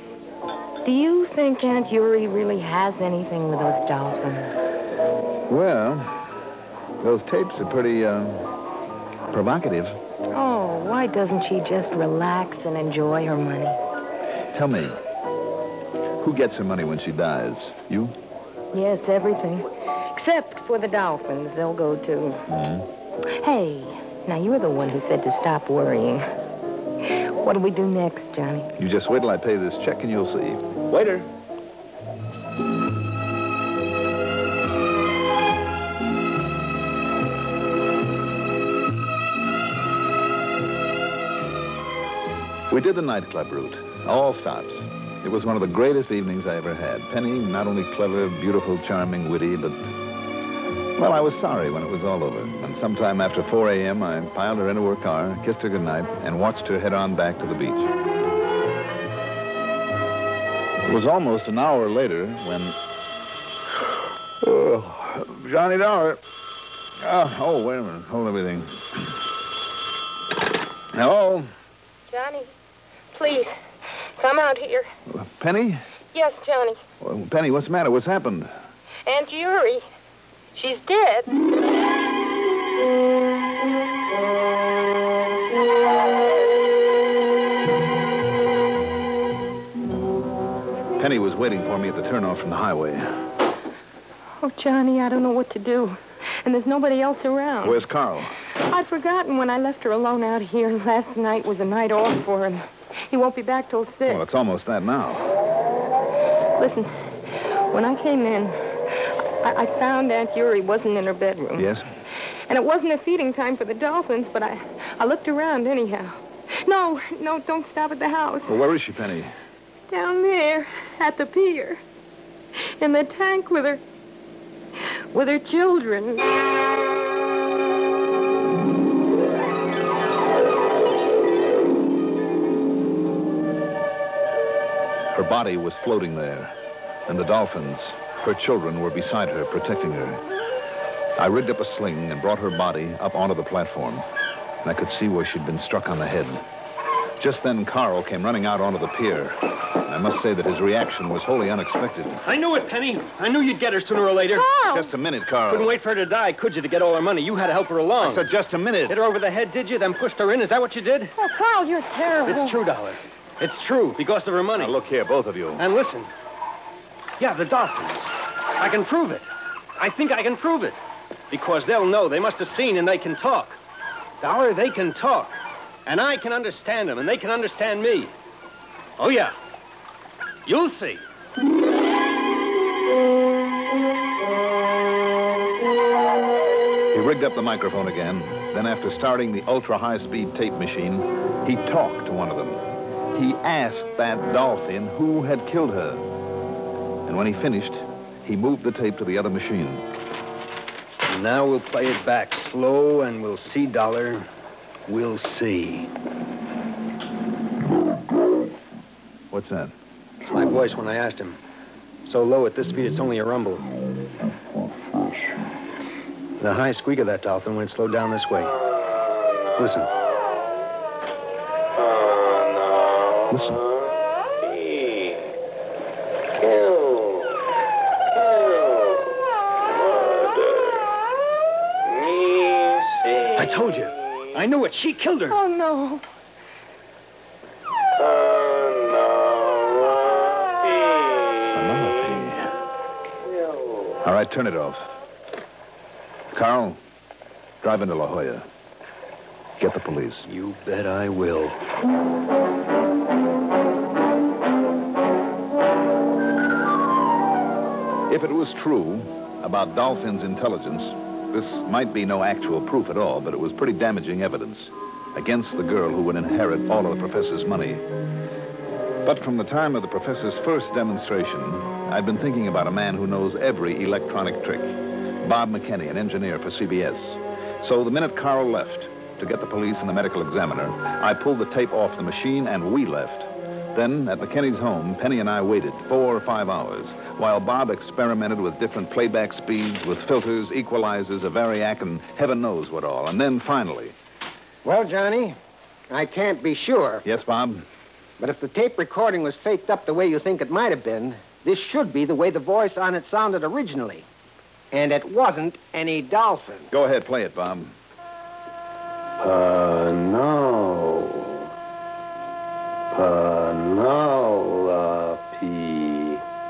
do you think Aunt Yuri really has anything with those dolphins? Well, those tapes are pretty uh, provocative. Oh, why doesn't she just relax and enjoy her money? Tell me, who gets her money when she dies? You? Yes, everything. Except for the dolphins. They'll go too. Hmm? Hey, now you're the one who said to stop worrying. What do we do next, Johnny? You just wait till I pay this check and you'll see. Waiter. We did the nightclub route, all stops. It was one of the greatest evenings I ever had. Penny, not only clever, beautiful, charming, witty, but. Well, I was sorry when it was all over. And sometime after 4 a.m., I piled her into her car, kissed her goodnight, and watched her head on back to the beach. It was almost an hour later when. Oh, Johnny Dollar. Oh, oh, wait a minute. Hold everything. Hello? Johnny, please, come out here. Uh, Penny? Yes, Johnny. Well, Penny, what's the matter? What's happened? Aunt Yuri. She's dead. Penny was waiting for me at the turnoff from the highway. Oh, Johnny, I don't know what to do. And there's nobody else around. Where's Carl? I'd forgotten when I left her alone out here. Last night was a night off for him. He won't be back till six. Well, it's almost that now. Listen, when I came in, I, I found Aunt Yuri wasn't in her bedroom. Yes? And it wasn't a feeding time for the dolphins, but I, I looked around anyhow. No, no, don't stop at the house. Well, where is she, Penny? Down there, at the pier. In the tank with her. with her children. Her body was floating there, and the dolphins, her children, were beside her, protecting her. I rigged up a sling and brought her body up onto the platform, and I could see where she'd been struck on the head. Just then, Carl came running out onto the pier. I must say that his reaction was wholly unexpected. I knew it, Penny. I knew you'd get her sooner or later. Carl! Just a minute, Carl. Couldn't wait for her to die, could you, to get all her money? You had to help her along. I said just a minute. Hit her over the head, did you? Then pushed her in. Is that what you did? Oh, Carl, you're terrible. It's true, Dollar. It's true, because of her money. Now, look here, both of you. And listen. Yeah, the Dolphins. I can prove it. I think I can prove it. Because they'll know. They must have seen and they can talk. Dollar, they can talk. And I can understand them, and they can understand me. Oh, yeah. You'll see. He rigged up the microphone again. Then, after starting the ultra high speed tape machine, he talked to one of them. He asked that dolphin who had killed her. And when he finished, he moved the tape to the other machine. And now we'll play it back slow, and we'll see, Dollar, We'll see. What's that? It's my voice when I asked him. So low at this speed, it's only a rumble. The high squeak of that dolphin when it slowed down this way. Listen. Listen. I told you. I knew it. She killed her. Oh, no. All right, turn it off. Carl, drive into La Jolla. Get the police. You bet I will. If it was true about Dolphin's intelligence, this might be no actual proof at all, but it was pretty damaging evidence against the girl who would inherit all of the professor's money. But from the time of the professor's first demonstration, I'd been thinking about a man who knows every electronic trick Bob McKinney, an engineer for CBS. So the minute Carl left to get the police and the medical examiner, I pulled the tape off the machine and we left. Then, at McKinney's home, Penny and I waited four or five hours while Bob experimented with different playback speeds, with filters, equalizers, a variac, and heaven knows what all. And then finally. Well, Johnny, I can't be sure, Yes, Bob? but if the tape recording was faked up the way you think it might have been, this should be the way the voice on it sounded originally. And it wasn't any dolphin. Go ahead, play it, Bob. Uh, Penelope. Uh, Uh, Penelope.